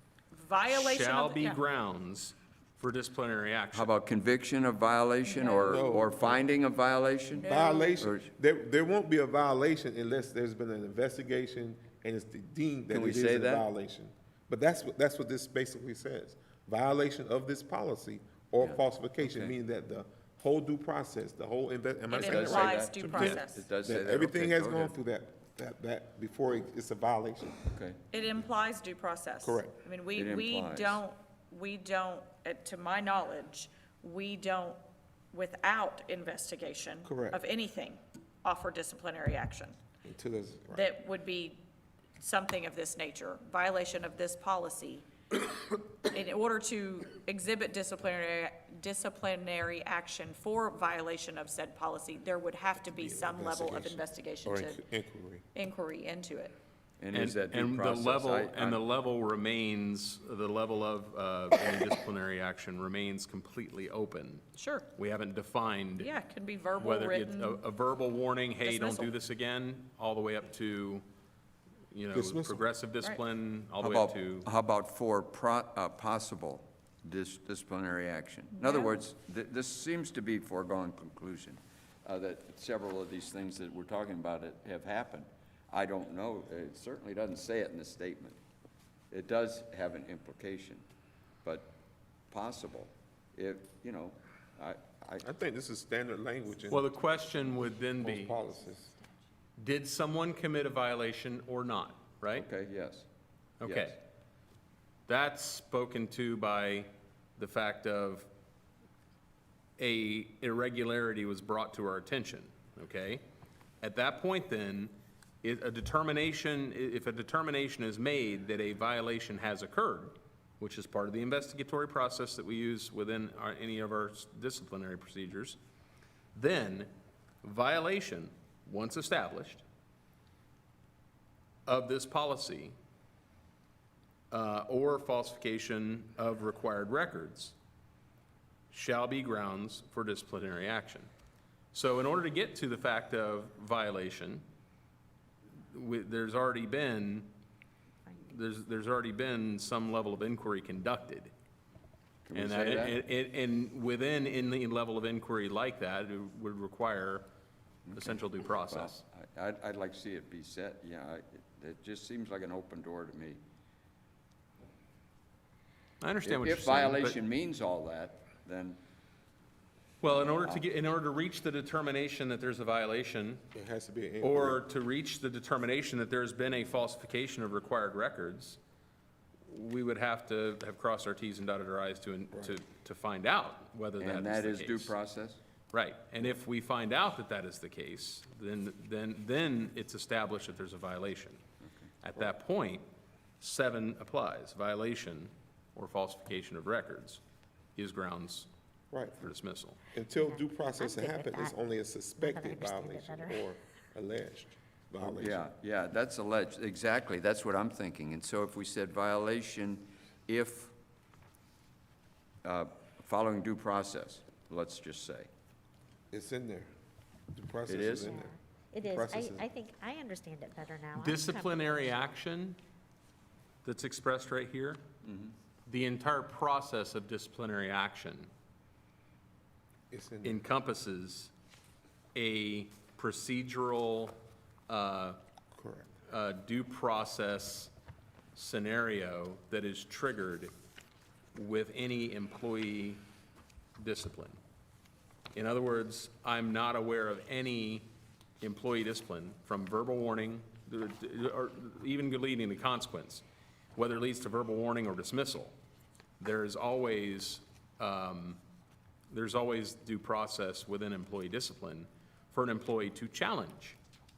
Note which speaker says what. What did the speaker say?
Speaker 1: Violation of.
Speaker 2: shall be
Speaker 1: yeah.
Speaker 2: grounds for disciplinary
Speaker 3: how
Speaker 2: action.
Speaker 3: about conviction of violation or,
Speaker 4: No.
Speaker 3: or finding of violation? Or-
Speaker 4: Violation, there, there won't be a violation unless there's been an investigation and it's deemed that
Speaker 3: Can
Speaker 4: it
Speaker 3: we
Speaker 4: is
Speaker 3: say
Speaker 4: a
Speaker 3: that?
Speaker 4: violation. But that's what, that's what this basically says. Violation of this policy or falsification,
Speaker 3: okay.
Speaker 4: meaning that the whole due process, the whole inve- am I
Speaker 1: It
Speaker 4: saying that
Speaker 3: Does say
Speaker 4: right?
Speaker 1: implies
Speaker 3: that.
Speaker 1: due
Speaker 3: Yeah,
Speaker 1: process.
Speaker 3: It does say
Speaker 4: That
Speaker 3: that.
Speaker 4: everything
Speaker 3: Okay,
Speaker 4: has
Speaker 3: go
Speaker 4: gone
Speaker 3: ahead.
Speaker 4: through that, that, that, before it- it's a violation.
Speaker 3: Okay.
Speaker 1: It implies due process.
Speaker 4: Correct.
Speaker 1: I mean, we,
Speaker 3: It
Speaker 1: we
Speaker 3: implies.
Speaker 1: don't, we don't, uh, to my knowledge, we don't, without investigation.
Speaker 4: Correct.
Speaker 1: Of anything, offer disciplinary action.
Speaker 4: Until it's, right.
Speaker 1: That would be something of this nature, violation of this policy. In order to exhibit disciplinary, disciplinary action for violation of said policy, there would have to be some level of investigation
Speaker 4: or
Speaker 1: to
Speaker 4: inqu- inquiry.
Speaker 1: inquiry into it.
Speaker 3: And
Speaker 2: And
Speaker 3: is that due
Speaker 2: and the
Speaker 3: process?
Speaker 2: level-
Speaker 3: I-
Speaker 2: And the
Speaker 3: I-
Speaker 2: level remains, the level of uh, any disciplinary action remains completely open.
Speaker 1: Sure.
Speaker 2: We haven't defined.
Speaker 1: Yeah, it can be verbal,
Speaker 2: Whether it's a
Speaker 1: written.
Speaker 2: a verbal warning, hey, don't do
Speaker 1: dismissal.
Speaker 2: this again, all the way up to, you know,
Speaker 4: Dismissal.
Speaker 2: progressive discipline, all
Speaker 3: How
Speaker 2: the way up
Speaker 3: about,
Speaker 2: to.
Speaker 3: how about for pro, uh, possible dis- disciplinary action? In other
Speaker 1: Yeah.
Speaker 3: words, th- this seems to be foregone conclusion, uh, that several of these things that we're talking about it- have happened. I don't know, it certainly doesn't say it in the statement. It does have an implication, but possible, if, you know, I, I,
Speaker 4: I think this is standard language in
Speaker 2: Well, the question would then
Speaker 4: most
Speaker 2: be,
Speaker 4: policies.
Speaker 2: did someone commit a violation or not, right?
Speaker 3: okay, yes.
Speaker 2: Okay.
Speaker 3: yes.
Speaker 2: That's spoken to by the fact of a irregularity was brought to our attention, okay? At that point then, i a determination, i- if a determination is made that a violation has occurred, which is part of the investigatory process that we use within our, any of our s- disciplinary procedures, then violation, once established, of this policy uh, or falsification of required records shall be grounds for disciplinary action. So in order to get to the fact of violation, we- there's already been, there's, there's already been some level of inquiry conducted.
Speaker 3: Can we
Speaker 2: And
Speaker 3: say that?
Speaker 2: And, and- and within, in the level of inquiry like that, it would require essential due
Speaker 3: Well,
Speaker 2: process.
Speaker 3: I- I'd, I'd like to see it be set, yeah, I- it- it just seems like an open door to me.
Speaker 2: I understand what you're
Speaker 3: If
Speaker 2: saying. but-
Speaker 3: violation means all that, then,
Speaker 2: Well, in order to get, in order to reach the determination that there's a violation,
Speaker 4: It has to be an inquiry.
Speaker 2: or to reach the determination that there's been a falsification of required records, we would have to have crossed our Ts and dotted our Is to, to, to find out whether
Speaker 3: and that
Speaker 2: that is
Speaker 3: is
Speaker 2: the
Speaker 3: due
Speaker 2: case.
Speaker 3: process?
Speaker 2: Right, and if we find out that that is the case, then, then, then it's established that there's a violation. At that point, seven applies, violation or falsification of records is grounds
Speaker 4: Right.
Speaker 2: for dismissal.
Speaker 4: Until due process
Speaker 5: I'm good
Speaker 4: happened,
Speaker 5: with
Speaker 4: it's
Speaker 5: that.
Speaker 4: only a
Speaker 5: I
Speaker 4: suspected
Speaker 5: understand it
Speaker 4: violation
Speaker 5: better.
Speaker 4: or alleged violation.
Speaker 3: Yeah, yeah, that's alleged, exactly, that's what I'm thinking, and so if we said violation if, uh, following due process, let's just say.
Speaker 4: It's in there. Due process
Speaker 3: is?
Speaker 4: is in
Speaker 5: Yeah.
Speaker 4: there.
Speaker 5: It
Speaker 4: The
Speaker 5: is.
Speaker 4: process is-
Speaker 5: I, I think, I understand it better now. I'm kinda-
Speaker 2: disciplinary action that's expressed right here, the entire process of disciplinary action
Speaker 4: It's in there.
Speaker 2: encompasses a procedural uh,
Speaker 4: Correct.
Speaker 2: uh, due process scenario that is triggered with any employee discipline. In other words, I'm not aware of any employee discipline from verbal warning, or even leading to consequence, whether it leads to verbal warning or dismissal. There is always, um, there's always due process within employee discipline for an employee to challenge